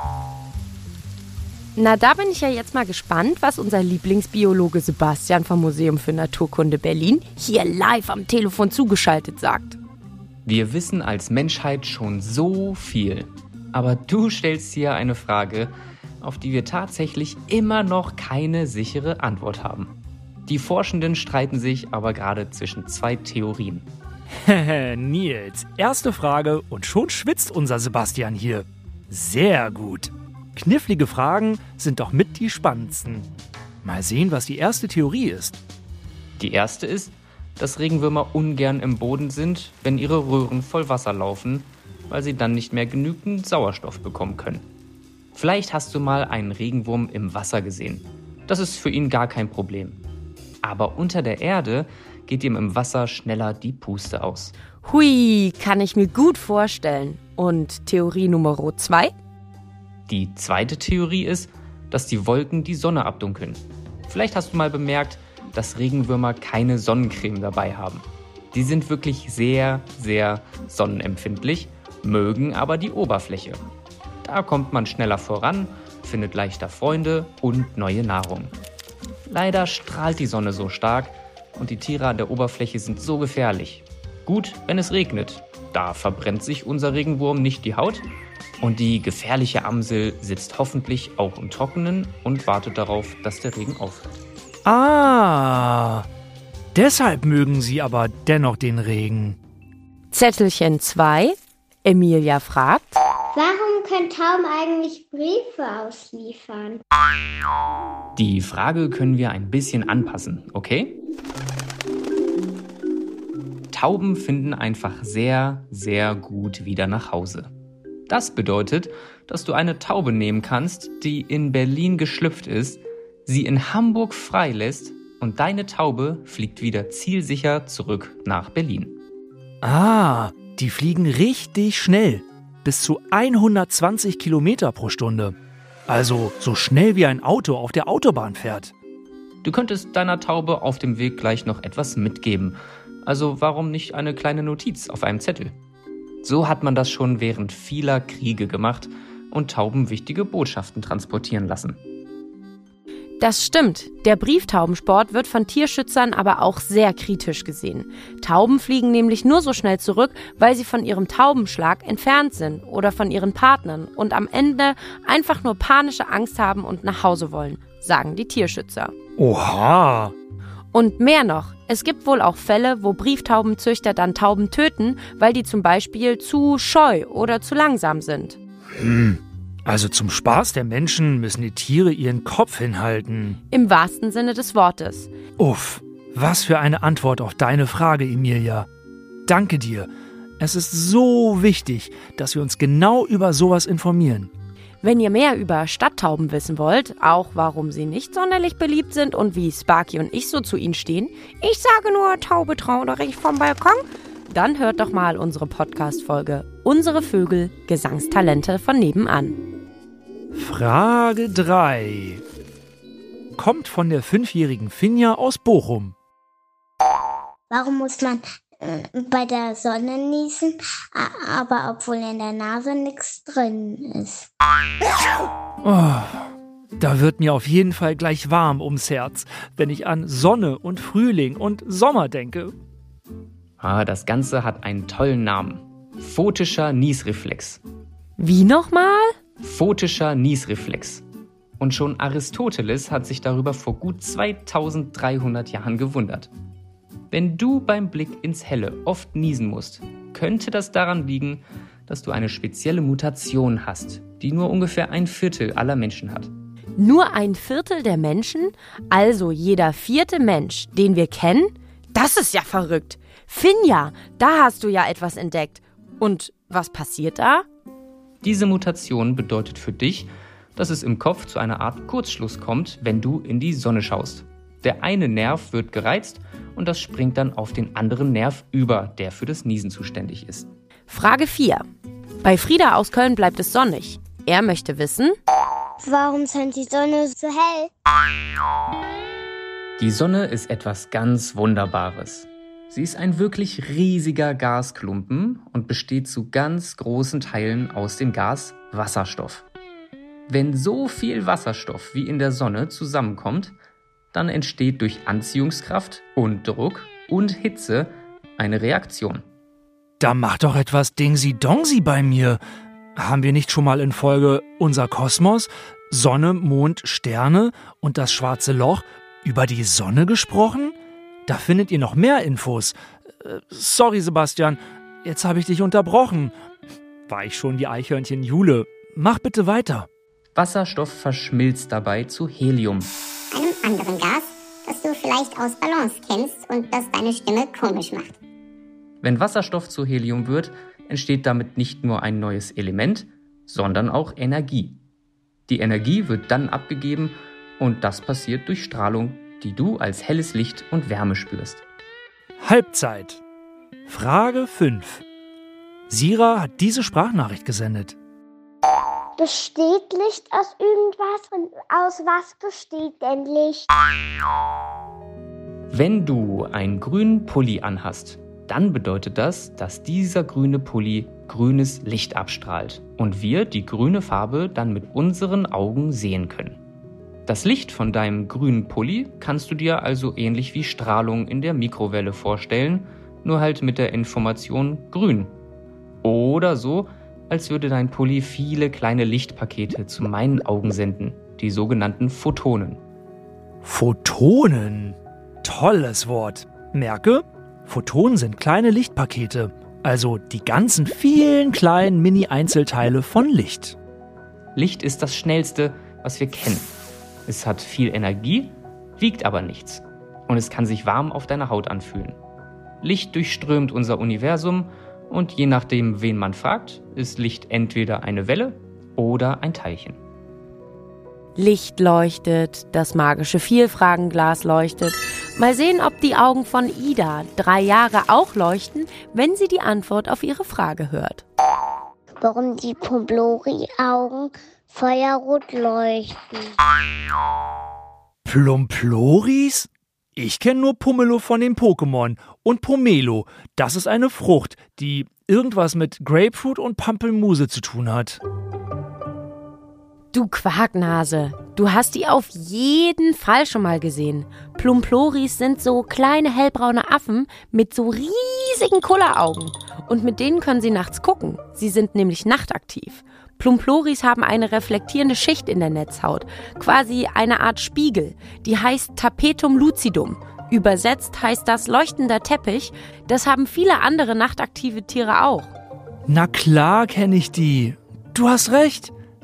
Na, da bin ich ja jetzt mal gespannt, was unser Lieblingsbiologe Sebastian vom Museum für Naturkunde Berlin hier live am Telefon zugeschaltet sagt. Wir wissen als Menschheit schon so viel. Aber du stellst hier eine Frage, auf die wir tatsächlich immer noch keine sichere Antwort haben. Die Forschenden streiten sich aber gerade zwischen zwei Theorien. Nils, erste Frage und schon schwitzt unser Sebastian hier. Sehr gut. Knifflige Fragen sind doch mit die spannendsten. Mal sehen, was die erste Theorie ist. Die erste ist, dass Regenwürmer ungern im Boden sind, wenn ihre Röhren voll Wasser laufen, weil sie dann nicht mehr genügend Sauerstoff bekommen können. Vielleicht hast du mal einen Regenwurm im Wasser gesehen. Das ist für ihn gar kein Problem. Aber unter der Erde geht ihm im Wasser schneller die Puste aus. Hui, kann ich mir gut vorstellen. Und Theorie Nummer zwei? Die zweite Theorie ist, dass die Wolken die Sonne abdunkeln. Vielleicht hast du mal bemerkt, dass Regenwürmer keine Sonnencreme dabei haben. Die sind wirklich sehr, sehr sonnenempfindlich, mögen aber die Oberfläche. Da kommt man schneller voran, findet leichter Freunde und neue Nahrung. Leider strahlt die Sonne so stark und die Tiere an der Oberfläche sind so gefährlich. Gut, wenn es regnet. Da verbrennt sich unser Regenwurm nicht die Haut und die gefährliche Amsel sitzt hoffentlich auch im Trockenen und wartet darauf, dass der Regen aufhört. Ah, deshalb mögen sie aber dennoch den Regen. Zettelchen 2. Emilia fragt. Warum können Tauben eigentlich Briefe ausliefern? Die Frage können wir ein bisschen anpassen, okay? Tauben finden einfach sehr, sehr gut wieder nach Hause. Das bedeutet, dass du eine Taube nehmen kannst, die in Berlin geschlüpft ist, sie in Hamburg freilässt und deine Taube fliegt wieder zielsicher zurück nach Berlin. Ah, die fliegen richtig schnell. Bis zu 120 Kilometer pro Stunde. Also so schnell wie ein Auto auf der Autobahn fährt. Du könntest deiner Taube auf dem Weg gleich noch etwas mitgeben. Also warum nicht eine kleine Notiz auf einem Zettel? So hat man das schon während vieler Kriege gemacht und Tauben wichtige Botschaften transportieren lassen. Das stimmt. Der Brieftaubensport wird von Tierschützern aber auch sehr kritisch gesehen. Tauben fliegen nämlich nur so schnell zurück, weil sie von ihrem Taubenschlag entfernt sind oder von ihren Partnern und am Ende einfach nur panische Angst haben und nach Hause wollen, sagen die Tierschützer. Oha. Und mehr noch, es gibt wohl auch Fälle, wo Brieftaubenzüchter dann Tauben töten, weil die zum Beispiel zu scheu oder zu langsam sind. Also zum Spaß der Menschen müssen die Tiere ihren Kopf hinhalten. Im wahrsten Sinne des Wortes. Uff, was für eine Antwort auf deine Frage, Emilia. Danke dir. Es ist so wichtig, dass wir uns genau über sowas informieren. Wenn ihr mehr über Stadttauben wissen wollt, auch warum sie nicht sonderlich beliebt sind und wie Sparky und ich so zu ihnen stehen, ich sage nur Taube traurig vom Balkon, dann hört doch mal unsere Podcast-Folge Unsere Vögel, Gesangstalente von nebenan. Frage 3. Kommt von der fünfjährigen Finja aus Bochum. Warum muss man äh, bei der Sonne niesen, aber obwohl in der Nase nichts drin ist? Oh, da wird mir auf jeden Fall gleich warm ums Herz, wenn ich an Sonne und Frühling und Sommer denke. Ah, das Ganze hat einen tollen Namen. Photischer Niesreflex. Wie nochmal? Photischer Niesreflex. Und schon Aristoteles hat sich darüber vor gut 2300 Jahren gewundert. Wenn du beim Blick ins Helle oft niesen musst, könnte das daran liegen, dass du eine spezielle Mutation hast, die nur ungefähr ein Viertel aller Menschen hat. Nur ein Viertel der Menschen, also jeder vierte Mensch, den wir kennen? Das ist ja verrückt. Finja, da hast du ja etwas entdeckt. Und was passiert da? Diese Mutation bedeutet für dich, dass es im Kopf zu einer Art Kurzschluss kommt, wenn du in die Sonne schaust. Der eine Nerv wird gereizt und das springt dann auf den anderen Nerv über, der für das Niesen zuständig ist. Frage 4. Bei Frieda aus Köln bleibt es sonnig. Er möchte wissen, Warum scheint die Sonne so hell? Die Sonne ist etwas ganz Wunderbares. Sie ist ein wirklich riesiger Gasklumpen und besteht zu ganz großen Teilen aus dem Gas Wasserstoff. Wenn so viel Wasserstoff wie in der Sonne zusammenkommt, dann entsteht durch Anziehungskraft und Druck und Hitze eine Reaktion. Da macht doch etwas Dingsi-Dongsi bei mir. Haben wir nicht schon mal in Folge Unser Kosmos, Sonne, Mond, Sterne und das schwarze Loch über die Sonne gesprochen? Da findet ihr noch mehr Infos. Äh, sorry, Sebastian, jetzt habe ich dich unterbrochen. War ich schon die Eichhörnchen Jule? Mach bitte weiter. Wasserstoff verschmilzt dabei zu Helium. einem anderen Gas, das du vielleicht aus Balance kennst und das deine Stimme komisch macht. Wenn Wasserstoff zu Helium wird, entsteht damit nicht nur ein neues Element, sondern auch Energie. Die Energie wird dann abgegeben und das passiert durch Strahlung, die du als helles Licht und Wärme spürst. Halbzeit. Frage 5. Sira hat diese Sprachnachricht gesendet. Besteht Licht aus irgendwas und aus was besteht denn Licht? Wenn du einen grünen Pulli anhast, dann bedeutet das, dass dieser grüne Pulli grünes Licht abstrahlt und wir die grüne Farbe dann mit unseren Augen sehen können. Das Licht von deinem grünen Pulli kannst du dir also ähnlich wie Strahlung in der Mikrowelle vorstellen, nur halt mit der Information grün. Oder so, als würde dein Pulli viele kleine Lichtpakete zu meinen Augen senden, die sogenannten Photonen. Photonen. Tolles Wort. Merke, Photonen sind kleine Lichtpakete, also die ganzen vielen kleinen Mini-Einzelteile von Licht. Licht ist das Schnellste, was wir kennen. Es hat viel Energie, wiegt aber nichts. Und es kann sich warm auf deiner Haut anfühlen. Licht durchströmt unser Universum und je nachdem, wen man fragt, ist Licht entweder eine Welle oder ein Teilchen. Licht leuchtet, das magische Vielfragenglas leuchtet. Mal sehen, ob die Augen von Ida, drei Jahre, auch leuchten, wenn sie die Antwort auf ihre Frage hört. Warum die Pomblori-Augen feuerrot leuchten? Plumploris? Ich kenne nur Pumelo von den Pokémon und Pomelo. Das ist eine Frucht, die irgendwas mit Grapefruit und Pampelmuse zu tun hat. Du Quarknase, Du hast die auf jeden Fall schon mal gesehen. Plumploris sind so kleine hellbraune Affen mit so riesigen Kulleraugen. Und mit denen können sie nachts gucken. Sie sind nämlich nachtaktiv. Plumploris haben eine reflektierende Schicht in der Netzhaut, quasi eine Art Spiegel. Die heißt Tapetum lucidum. Übersetzt heißt das leuchtender Teppich. Das haben viele andere nachtaktive Tiere auch. Na klar kenne ich die. Du hast recht.